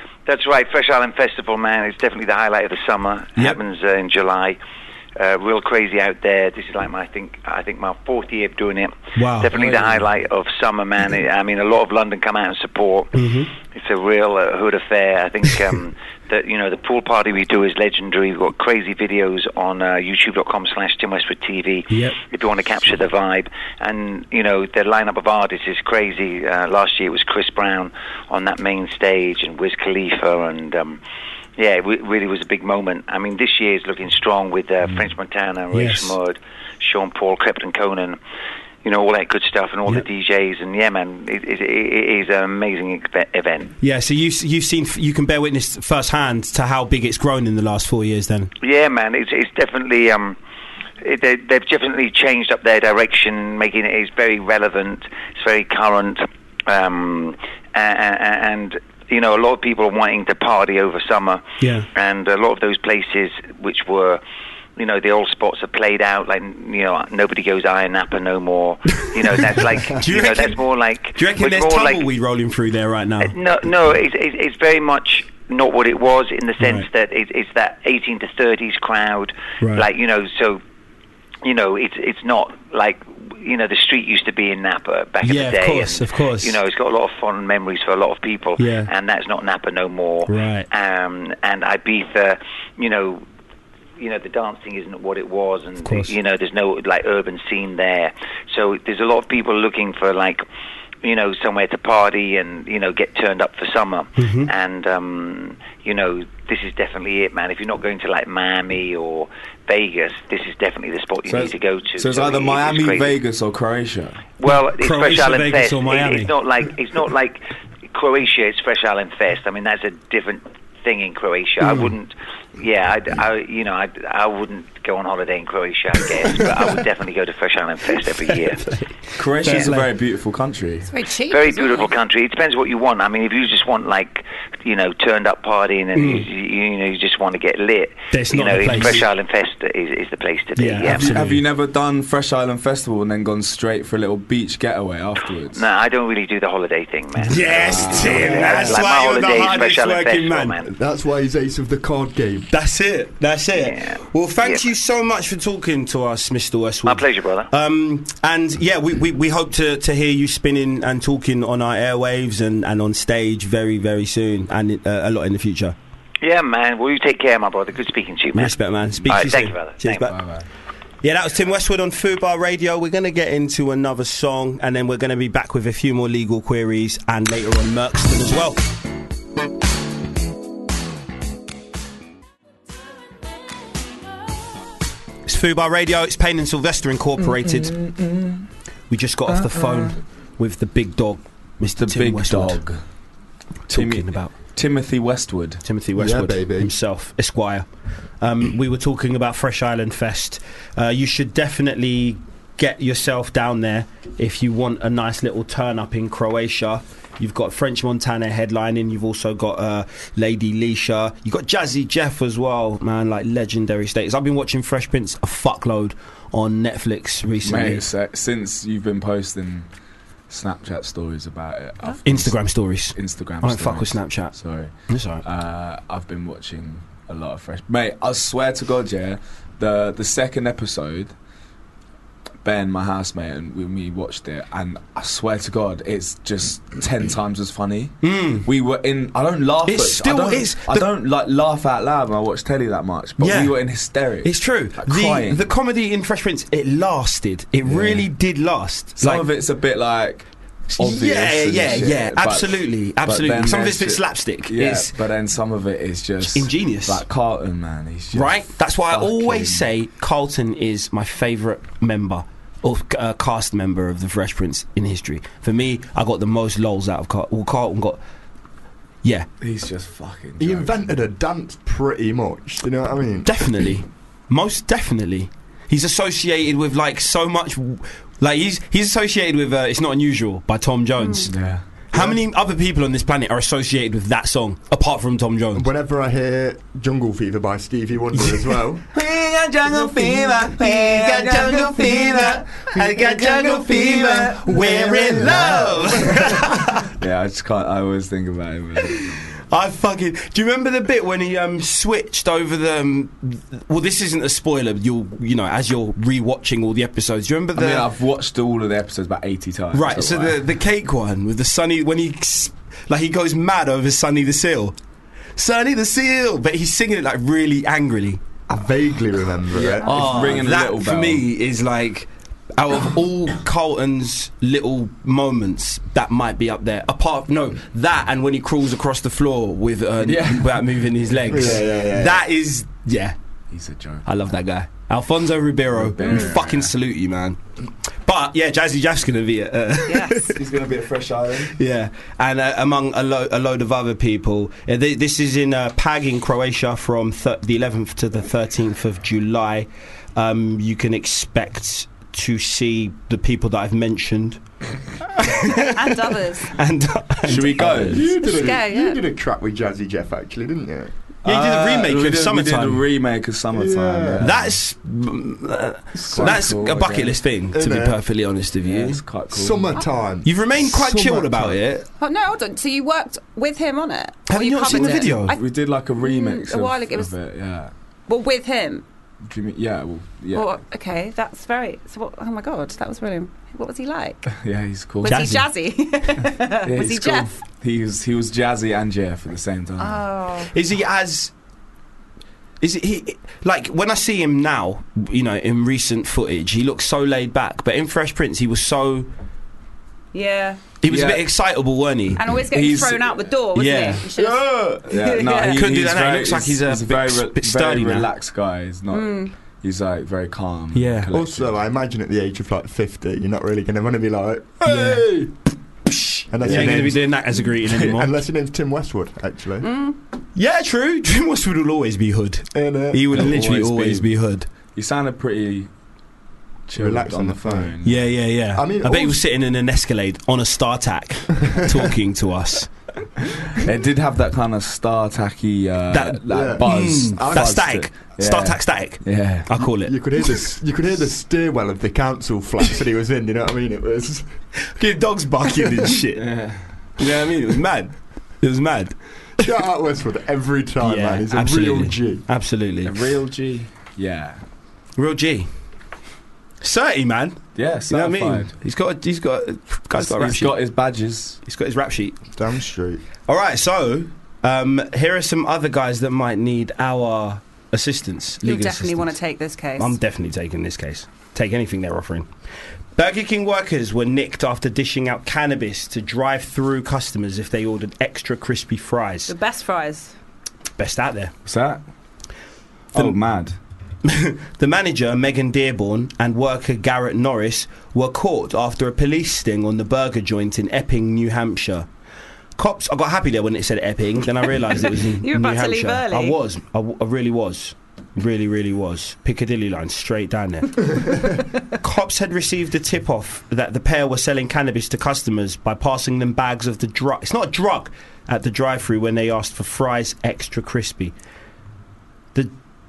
That's right. Fresh Island Festival, man. It's definitely the highlight of the summer. Yep. Happens uh, in July. Uh, real crazy out there. This is like my, I think, I think my fourth year of doing it. Wow. Definitely the highlight of summer, man. Mm-hmm. I mean, a lot of London come out and support. It's a real uh, hood affair. I think um, that you know the pool party we do is legendary. We've got crazy videos on uh, YouTube.com/slash Tim Westwood TV. Yep. If you want to capture the vibe, and you know the lineup of artists is crazy. Uh, last year it was Chris Brown on that main stage, and Wiz Khalifa, and um, yeah, it w- really was a big moment. I mean, this year is looking strong with uh, French Montana, Ray Yes. Shmurd, Sean Paul, Captain Conan. You know all that good stuff and all Yep. the DJs and yeah, man, it, it, it is an amazing ev- event. Yeah, so you you've seen you can bear witness firsthand to how big it's grown in the last four years. Then Yeah, man, it's it's definitely um, it, they, they've definitely changed up their direction, making it is very relevant, it's very current, um, and, and you know a lot of people are wanting to party over summer. Yeah. and a lot of those places which were. You know the old spots are played out, like you know nobody goes Iron Napa no more. You know that's like Do you you, know reckon- that's more like do you reckon it's there's more like- tumbleweed rolling through there right now? Uh, no, no, it's, it's, it's very much not what it was in the sense Right. that it, it's that 18 to 30s crowd, Right. like you know, so you know, it's it's not like you know the street used to be in Napa back Yeah, in of the day. course, and, of course. You know, it's got a lot of fond memories for a lot of people, Yeah. and that's not Napa no more. Right. Um, and Ibiza, you know. You know the dancing isn't what it was, and course. you know there's no like urban scene there. So there's a lot of people looking for like, you know, somewhere to party and you know get turned up for summer. Mm-hmm. And um, you know this is definitely it, man. If you're not going to like Miami or Vegas, this is definitely the spot you need to go to. So it's So either it- Miami, crazy. Vegas, or Croatia. Well, it's Croatia, Fresh Island Vegas, Fest. or It- Miami. it's not like it's not like Croatia. It's Fresh Island Fest. I mean, that's a different thing in Croatia. Hmm. I wouldn't. Yeah, I'd, I you know I'd, I wouldn't go on holiday in Croatia. I guess, but I would definitely go to Fresh Island Fest every year. Croatia is a Fair play. very beautiful country. Very cheap. Very as well. beautiful country. It depends what you want. I mean, if you just want like, you know, turned up partying and you, you know you just want to get lit, Hmm. That's you not know, the place. Fresh Island Fest is, is the place to be. Yeah, Yeah. absolutely. Have you never done Fresh Island Festival and then gone straight for a little beach getaway afterwards? No, I don't really do the holiday thing, man. Yes, Tim. That's like why my you're the holiday is hardest Fresh Island working Festival, man. man. That's why he's ace of the card game. That's it. That's it. Yeah. Well, thank Yeah. you so much for talking to us, Mr. Westwood. My pleasure, brother. Um, and yeah, we, we, we hope to, to hear you spinning and talking on our airwaves and, and on stage very, very soon and uh, a lot in the future. Yeah, man. Well, you take care, my brother. Good speaking to you, man. Respect, man. Speak to All right, you thank soon. you, brother. Cheers, Thank you. bye. Yeah, that was Tim Westwood on Food Bar Radio. We're going to get into another song, and then we're going to be back with a few more legal queries and later on Merkston as well. It's Food Bar Radio. It's Payne and Sylvester Incorporated. We just got off the phone with the big dog, Mr. The Tim big Westwood, dog. talking Timmy- about Timothy Westwood. Timothy Westwood baby. himself, Esquire. Um, we were talking about Fresh Island Fest. Uh, you should definitely get yourself down there if you want a nice little turn up in Croatia. You've got French Montana headlining. You've also got uh, Lady Leisha. You've got Jazzy Jeff as well, man. Like legendary status. I've been watching Fresh Prince a fuckload on Netflix recently. Mate, so- since you've been posting Snapchat stories about it, I've been- Instagram stories. Instagram. I don't fuck with Snapchat. Sorry, It's alright. uh, I've been watching a lot of Fresh. Mate, I swear to God, yeah, the the second episode, Ben, my housemate, and we, we watched it, and I swear to God, it's just ten times as funny. We were in. I don't laugh. It's at, still- I don't, it's I the- don't like laugh out loud when I watch telly that much, but Yeah. we were in hysterics. It's true. Like, the, crying. the comedy in Fresh Prince, it lasted. It really did last. Some Like- of it's a bit like. Obvious yeah, and yeah, shit, yeah. but- Absolutely, but absolutely. then Some of there's it's a bit shit- slapstick. Yeah, It's- but then some of it is just ingenious. Like Carlton, man, he's just right? That's why I fucking- always say Carlton is my favourite member or uh, cast member of the Fresh Prince in history. For me, I got the most lols out of Carlton. Well, Carlton got, yeah, He's just fucking. He joking. invented a dance pretty much. Do you know what I mean? definitely, most definitely. He's associated with like so much, like he's he's associated with uh, "It's Not Unusual" by Tom Jones. Mm. Yeah. How many other people on this planet are associated with that song apart from Tom Jones? Whenever I hear Jungle Fever by Stevie Wonder as well, We got jungle fever, we got jungle fever, I got jungle fever, we're in love. Yeah, I just can't. I always think about him. man. I fucking. Do you remember the bit when he um switched over the? Um, well, this isn't a spoiler. You'll you know as you're rewatching all the episodes. Do you remember I the? mean, I've watched all of the episodes about eighty times. right. So like- the the cake one with the Sunny when he s- like he goes mad over Sunny the Seal. Sunny the Seal, but he's singing it like really angrily. I vaguely remember it. Oh, ringing a that little for bell. me is like out of all Colton's little moments, that might be up there. Apart, no, that and when he crawls across the floor with uh, Yeah. without moving his legs. Yeah, yeah, yeah. That is, yeah, he's a joke. I love that guy, Alfonso Ribeiro. Ribeiro, we fucking salute you, man. But yeah, Jazzy Jaff's gonna be at. Uh, Yes. He's gonna be a fresh island. yeah, and uh, among a, lo- a load of other people. Uh, th- this is in uh, Pag in Croatia from th- the 11th to the 13th of July. Um, you can expect to see the people that I've mentioned. and others. And Should we go? You did, a, Let's go, you yeah. did a track with Jazzy Jeff actually, didn't you? yeah, you did a remake Uh, we of did, We did a Summertime. remake of summertime. Yeah. yeah. that's mm, uh, quite that's cool, a I bucket guess. list thing, to be Innit? perfectly honest with yeah, you. it's quite cool. Summertime. You've remained quite chilled about it. Oh, no, hold on. So you worked with him on it? Have Or you not seen covered the it? video? I, We did like a remix Mm, a while of, ago, it was- of it. Yeah. well, with him. Do you mean, yeah. Well, yeah. Well, okay, that's very. So what, oh my god, that was brilliant. What was he like? yeah. He's cool. Was Jazzy. he jazzy? Yeah, was he he's cool. Jeff? He was. He was jazzy and Jeff at the same time. Oh, Is he as is he, he like when I see him now? You know, in recent footage, he looks so laid back. But in Fresh Prince, he was so yeah. he was a Yeah. bit excitable, weren't he? And always getting He's- thrown out the door, wasn't Yeah. he? You should've- Yeah, no, Yeah. He, Couldn't do he's that now, he Very, looks like he's a bit very, s- re- bit sturdy now. very relaxed guy. He's not. He's like very calm. Yeah. and collected. Also, I imagine at the age of like 50, you're not really going to want to be like, Yeah. hey! You Unless, your ain't gonna be name's, doing that as a greeting anymore. unless your name's Tim Westwood, actually. yeah, true. Dream Westwood will always be Hood. Innit? He will He'll literally always always be. be- Hood. he sounded pretty chilled Relaxed on, on the the phone. phone. Yeah, yeah, yeah. I, I mean, bet he was also- sitting in an Escalade on a StarTAC, talking to us. it did have that kind of star tacky uh, That- that, Yeah. buzz. Mm, that buzz to- static, Yeah. StarTAC static. Yeah. I call it. You could hear the you could hear the stairwell of the council flat that he was in. You know what I mean? It was Your dogs barking and shit. Yeah. You know what I mean? It was mad. It was mad. shout out Westwood every time, Yeah, man. He's a absolutely. real G. Absolutely. A real G. Yeah. Real G. 30, man. Yeah. You know Certified. what I mean? He's got, a, he's got, a, guy's got a rap he's sheet. got his badges. he's got his rap sheet. Damn straight. All right, so um, here are some other guys that might need our assistance. You'll legal definitely assistance. want to take this case. I'm definitely taking this case. Take anything they're offering. Burger King workers were nicked after dishing out cannabis to drive-through customers if they ordered extra crispy fries. the best fries. Best out there. What's that? The- oh, mad. The manager, Megan Dearborn, and worker Garrett Norris were caught after a police sting on the burger joint in Epping, New Hampshire. Cops, I got happy there when it said Epping, then I realised it was in You were about New to leave Hampshire. early. I was, I, w- I really was. Really, really was. Piccadilly line, straight down there. Cops had received a tip off that the pair were selling cannabis to customers by passing them bags of the drug. It's not a drug at the drive through when they asked for fries extra crispy.